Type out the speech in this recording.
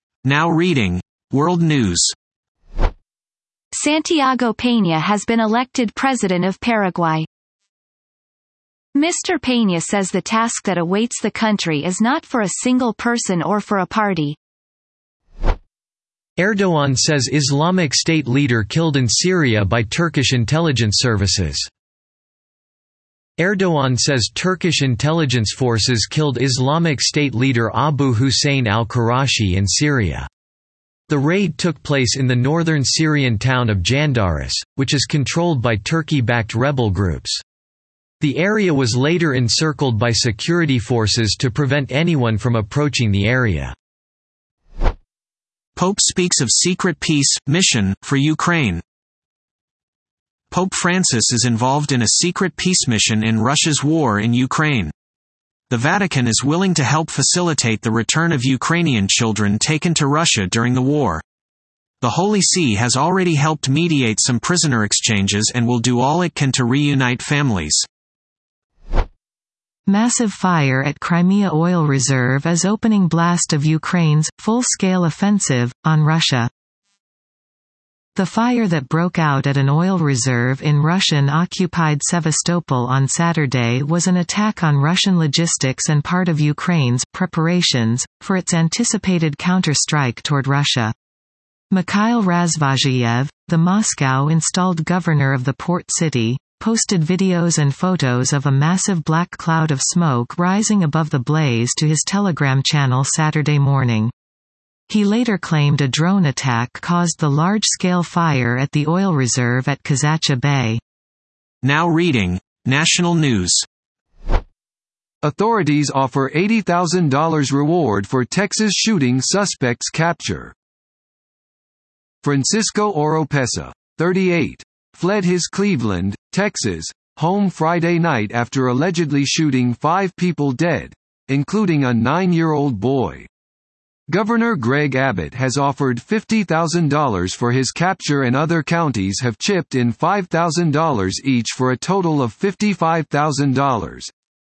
Now reading World News. Santiago Peña has been elected president of Paraguay. Mr. Peña says the task that awaits the country is not for a single person or for a party. Erdogan says Islamic State leader killed in Syria by Turkish intelligence services. Erdogan says Turkish intelligence forces killed Islamic State leader Abu Hussein al-Qurashi in Syria. The raid took place in the northern Syrian town of Jandaris, which is controlled by Turkey-backed rebel groups. The area was later encircled by security forces to prevent anyone from approaching the area. Pope speaks of secret peace mission for Ukraine. Pope Francis is involved in a secret peace mission in Russia's war in Ukraine. The Vatican is willing to help facilitate the return of Ukrainian children taken to Russia during the war. The Holy See has already helped mediate some prisoner exchanges and will do all it can to reunite families. Massive fire at Crimea oil reserve as opening blast of Ukraine's full-scale offensive on Russia. The fire that broke out at an oil reserve in Russian-occupied Sevastopol on Saturday was an attack on Russian logistics and part of Ukraine's preparations for its anticipated counter-strike toward Russia. Mikhail Razvozhayev, the Moscow-installed governor of the port city, posted videos and photos of a massive black cloud of smoke rising above the blaze to his Telegram channel Saturday morning. He later claimed a drone attack caused the large-scale fire at the oil reserve at Kazacha Bay. Now reading National News. Authorities offer $80,000 reward for Texas shooting suspect's capture. Francisco Oropesa, 38, fled his Cleveland, Texas, home Friday night after allegedly shooting five people dead, including a nine-year-old boy. Governor Greg Abbott has offered $50,000 for his capture and other counties have chipped in $5,000 each for a total of $55,000.